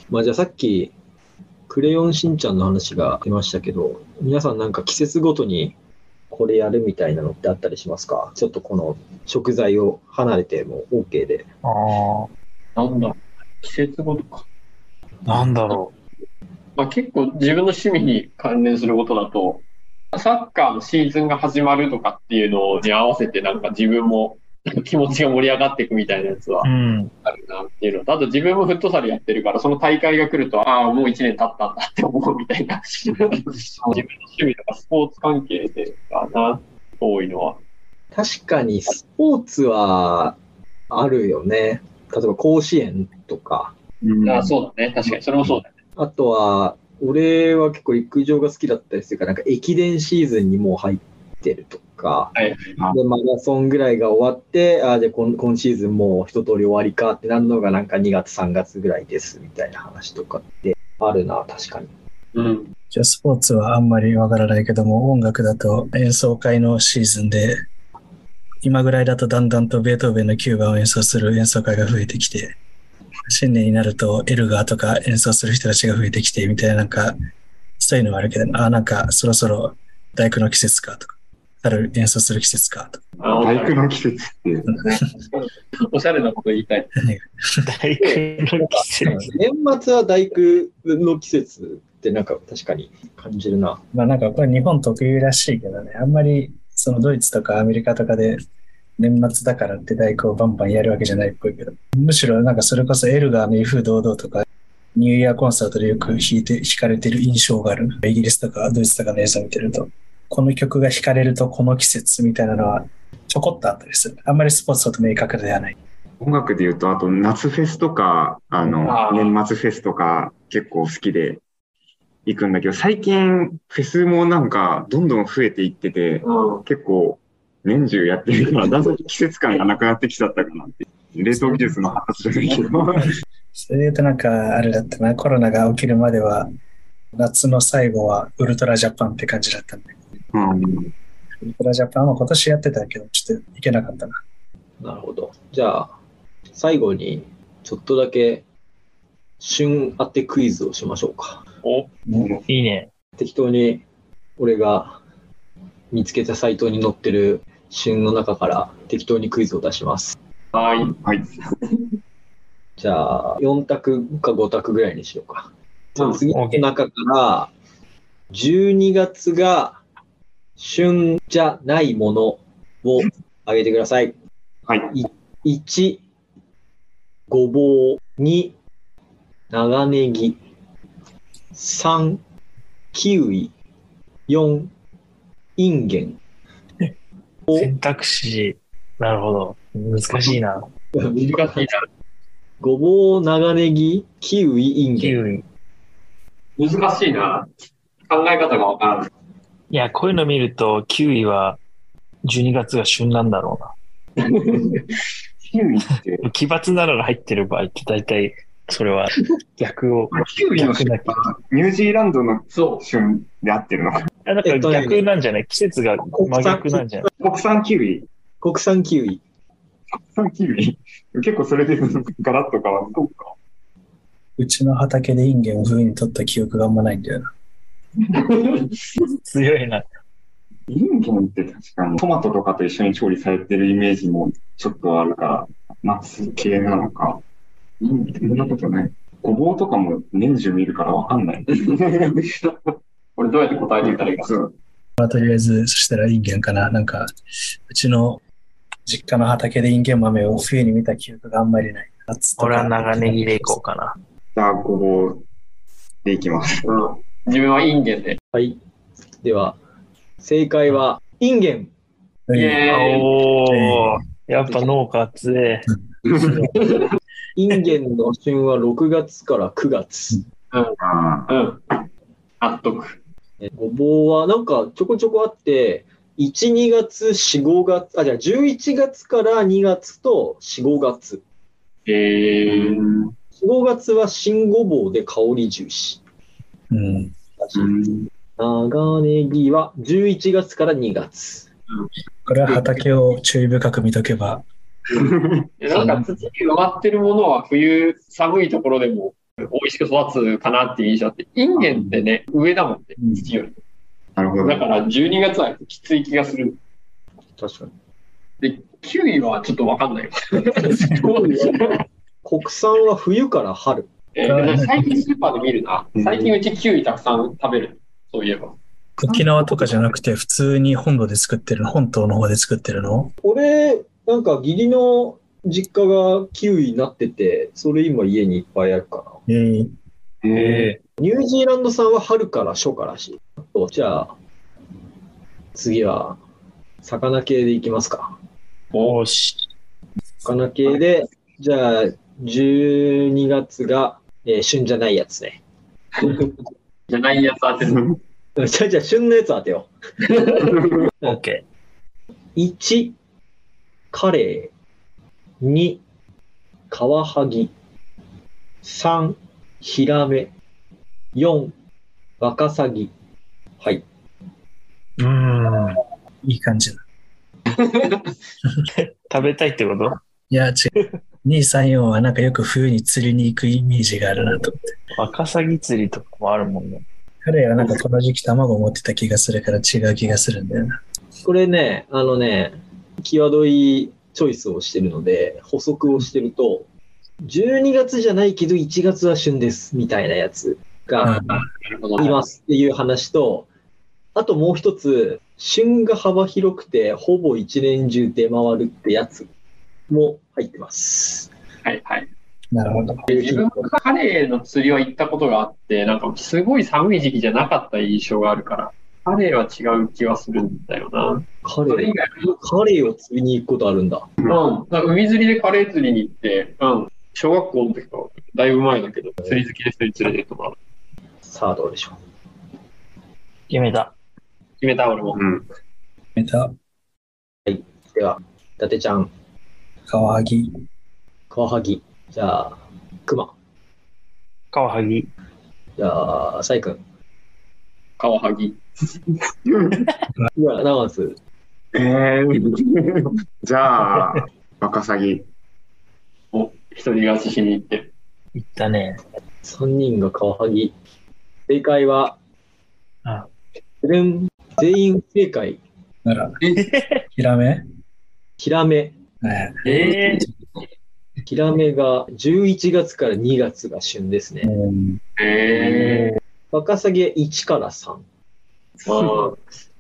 まあじゃあさっき、クレヨンしんちゃんの話が出ましたけど、皆さんなんか季節ごとにこれやるみたいなのってあったりしますかちょっとこの食材を離れても OK で。ああ。なんだ、季節ごとか。なんだろまあ、結構自分の趣味に関連することだと、サッカーのシーズンが始まるとかっていうのに合わせてなんか自分もなんか気持ちが盛り上がっていくみたいなやつはうん。あるなっていうのと、あと自分もフットサルやってるから、その大会が来ると、ああ、もう1年経ったんだって思うみたいな、自分の趣味とかスポーツ関係でかな、多いのは。確かにスポーツはあるよね。例えば甲子園とか。ああそうだね、確かに、それもそうだね。あとは、俺は結構陸上が好きだったりするから、なんか駅伝シーズンにもう入ってるとか。はいで、マラソンぐらいが終わって、ああ、じゃあ今今シーズンもう一通り終わりかってなるのがなんか2月3月ぐらいですみたいな話とかってあるな、確かに。うん。う。じゃあスポーツはあんまりわからないけども、音楽だと演奏会のシーズンで、今ぐらいだとだんだんとベートーベンの9番を演奏する演奏会が増えてきて、新年になるとエルガーとか演奏する人たちが増えてきて、みたいななんか、そういうのはあるけど、ああ、なんかそろそろ大工の季節かとか、春演奏する季節かとか。あの体育の季節って、おしゃれなこと言いたい。大工の季節年末は大工の季節ってなんか確かに感じるな。まあなんかこれ日本特有らしいけどね、あんまりそのドイツとかアメリカとかで年末だからって大工をバンバンやるわけじゃないっぽいけど、むしろなんかそれこそエルガーの威風堂々とか、ニューイヤーコンサートでよく弾いて、弾かれてる印象がある。イギリスとかドイツとかの映像見てると、この曲が弾かれるとこの季節みたいなのはちょこっとあったりする。あんまりスポーツだと明確ではない。音楽で言うと、あと夏フェスとか、あのあ、ー年末フェスとか結構好きで行くんだけど、最近フェスもなんかどんどん増えていってて、うん結構年中やってるから、だんだん季節感がなくなってきちゃったかなって。冷凍技術の話じゃないけど、それで言うとなんかあれだったな、コロナが起きるまでは夏の最後はウルトラジャパンって感じだったんだけどうん、ウルトラジャパンは今年やってたけど、ちょっと行けなかったな。なるほど。じゃあ、最後にちょっとだけ旬当てクイズをしましょうか。おいいね適当に俺が見つけたサイトに載ってる旬の中から適当にクイズを出します。はい。はい。じゃあ、4択か5択ぐらいにしようか。うん次の中から、12月が旬じゃないものをあげてください。はい。 1、ごぼう。2、長ネギ。3、キウイ。4、インゲン。選択肢なるほど難しいな難しいごぼう、長ネギ、キウイ、インゲキン。ウイな。難しいな。考え方がわからない。いやこういうの見るとキウイは12月が旬なんだろキウイってう、な奇抜なのが入ってる場合って大体それは逆をキウイの旬はニュージーランドのそ旬で合ってるのか。あなんえかっとね逆なんじゃない季節が真逆なんじゃない国産キウイ国産キウイ。産キウイ結構それでガラッと変わる。そうか。うちの畑でインゲンを冬に取った記憶があんまないんだよな。う。強いなインゲンって確かにトマトとかと一緒に調理されてるイメージもちょっとあるから、夏系なのか。インゲンそんなことない。ごぼうとかも年中見るからわかんない。これどうやって答えていったらいいか。そうまあ、とりあえず、そしたらインゲンかな。なんか、うちの実家の畑でインゲン豆を冬に見た記憶があんまりない。夏とか俺は長ネギでいこうかなじゃあごぼうでいきます。うん。自分はインゲンで。はい。では、正解は、インゲン。うイん。エーイ。おーやっぱ農家熱いインゲンの旬は6月から9月。あうん。納得。えごぼうはなんかちょこちょこあって、1、2月、4、5月、あ、じゃあ11月から2月と4、5月。えー。 4、5月は新ごぼうで香り重視。うん。うん。長ネギは11月から2月。これは畑を注意深く見とけば、でなんか土に埋まってるものは冬寒いところでも美味しく育つかなっていう印象あって、インゲンってね、上だもんね、土より。なるほだど。から12月はきつい気がする。確かに。で、キウイはちょっとわかん ない。そうですね。国産は冬から春。えー最近スーパーで見るな。最近うちキウイたくさん食べる。そういえば。沖縄とかじゃなくて、普通に本土で作ってるの、本島の方で作ってるの俺、なんか義理の実家がキウイになってて、それ今家にいっぱいあるかな。えーえニュージーランド産は春から初夏らしい。おじゃあ、次は、魚系でいきますか。おーし。魚系で、じゃあ、12月が、えー旬じゃないやつね。 じゃないやつ当てる。じゃあ、じゃあ、旬のやつ当てよオッケう。1、カレー。2、カワハギ。3、ヒラメ。4、ワカサギ。はい。うん。いい感じだ。ー。食べたいってこといや、違う。2、3、4はなんかよく冬に釣りに行くイメージがあるなと思って。ワカサギ釣りとかもあるもんね。彼はなんかこの時期卵を持ってた気がするから違う気がするんだよな。これね、あのね、際どいチョイスをしてるので、補足をしてると、12月じゃないけど1月は旬です、みたいなやつがなるほどいますっていう話と、あともう一つ、旬が幅広くて、ほぼ一年中出回るってやつも入ってます。はいはい。なるほど。自分がカレーの釣りは行ったことがあって、なんかすごい寒い時期じゃなかった印象があるから、カレーは違う気はするんだよな。カそれレ以ー、外カレーを釣りに行くことあるんだ。うん。なんか海釣りでカレー釣りに行って、うん。小学校の時か、だいぶ前だけど、釣り好きの人に連れてってもらう。さあどうでしょう。決めた。決めた俺も。うん。メタ、では、伊達ちゃん、カワハギ、カワハギ、じゃあ、クマ、カワハギ。じゃあ、サイ君、カワハギ。いや、ナマズ、えー、じゃあ、ワカサギ。一人勝ちしに行って。いったね。 3人がカワハギ。正解は、あてれん全員不正解、なら、ヒラメヒラメ。はいええヒラメが11月から2月が旬ですね。うんへえ。ワカサギは1から3。ま